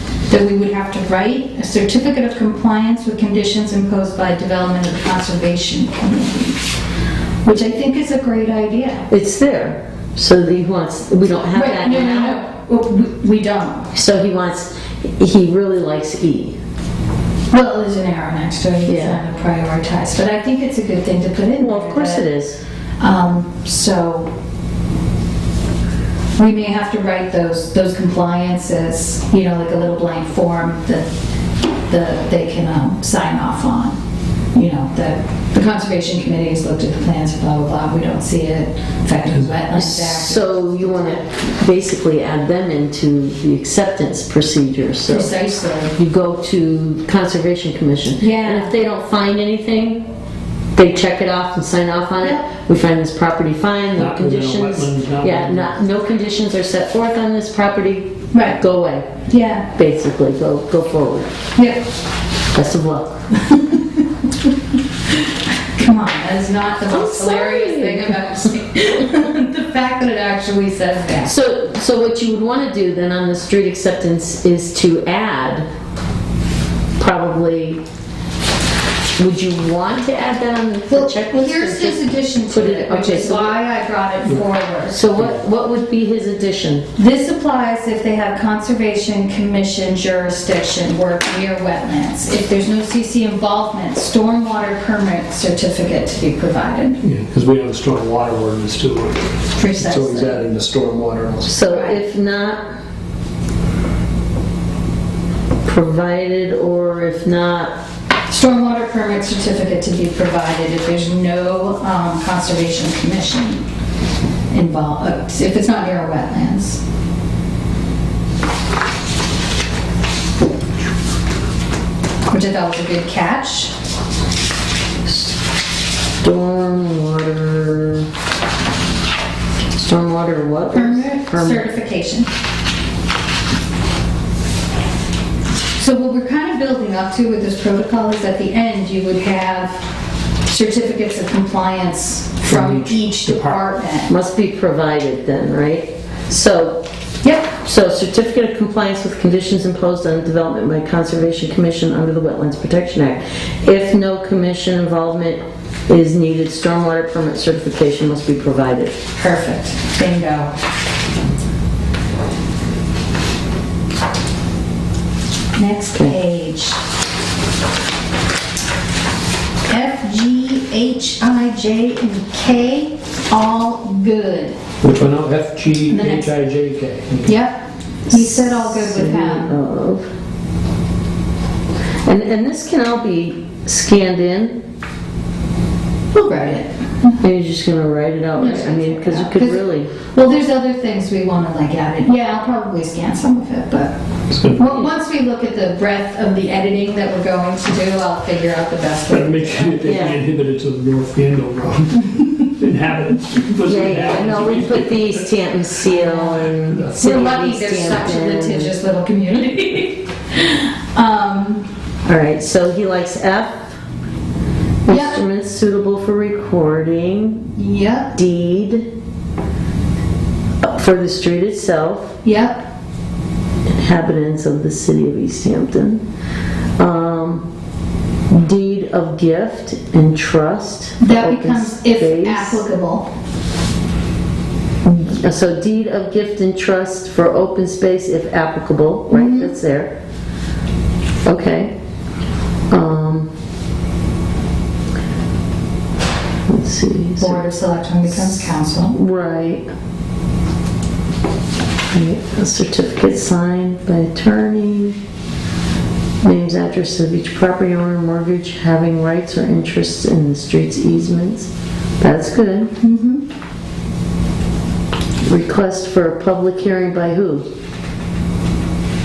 that we would have to write a certificate of compliance with conditions imposed by Development and Conservation Committee, which I think is a great idea. It's there. So he wants, we don't have Right, that no, now. no, no, we- we don't. So he wants, he really likes E. Well, there's an arrow next to it, it's Yeah. not prioritized, but I think it's a good thing to put in. Well, of course it is. Um, so we may have to write those, those compliances, you know, like a little blank form that, that they can, um, sign off on. You know, that the conservation committee has looked at the plans, blah, blah, blah, we don't see it, affecting wetlands act. So you want to basically add them into the acceptance procedure, so. Precisely, You go to Conservation Commission. Yeah. And if they don't find anything, they check it off and sign off on Yeah. it. We find this property fine, no Not within a conditions. wetland, not Yeah, within- not, no conditions are set forth on this property. Right. Go away, yeah, basically, go, go forward. yeah, Best of luck. come on, that is not the most sorry. hilarious thing I've ever seen. The fact that it actually says that. So, so what you would want to do then on the street acceptance is to add, probably, would you want to add that on the Well, checklist? or Here's just- his addition put to it- it, which okay, is so- why I brought it forward. So what, what would be his addition? This applies if they have Conservation Commission jurisdiction, work near wetlands. If there's no CC involvement, stormwater permit certificate to be provided. Because we have a stormwater ordinance too. So he's Precisely. adding the stormwater also. So Right. if not provided, or if not, Stormwater permit certificate to be provided if there's no um, Conservation Commission involved, uh, if it's not near wetlands. Which I thought was a good catch. stormwater, stormwater what? permit Permit. certification. So what we're kind of building up to with this protocol is at the end, you would have certificates of compliance from From each each department. Must be provided then, right? So Yep, So certificate of compliance with conditions imposed on development by Conservation Commission under the Wetlands Protection Act. If no commission involvement is needed, stormwater permit certification must be provided. perfect, bingo. Next page. F, G, H, I, J, and K, all good. Which one, oh, F, G, The next- H, I, J, K. Yep, he said all good with him. Of. And, and this can all be scanned in, We'll write it. and you're just gonna write it out, I mean, because you could really, Well, there's other things we want to like add in. Yeah, I'll probably scan some of it, but well, once we look at the breadth of the editing that we're going to do, I'll figure out the best Trying to way. make sure that they Yeah. inhibited to the North Handle Road. Inhabitants. yeah, yeah, no, we put the East Hampton seal and. We're City of lucky East there's such a Hampton. litigious little community. Um, All right, so he likes F. Yep. Instruments suitable for recording, Yep, deed, for the street itself, yep, inhabitants of the city of East Hampton, um, deed of gift and trust. for that open becomes if space. applicable. Uh, So deed of gift and trust for open space if applicable, right, that's there. Okay. Um, Let's see. so- Board of Selectmen becomes council. Right. Right, A certificate signed by attorney, names, address of each property owner, mortgage, having rights or interests in the streets easements. That's good. Request for a public hearing by who?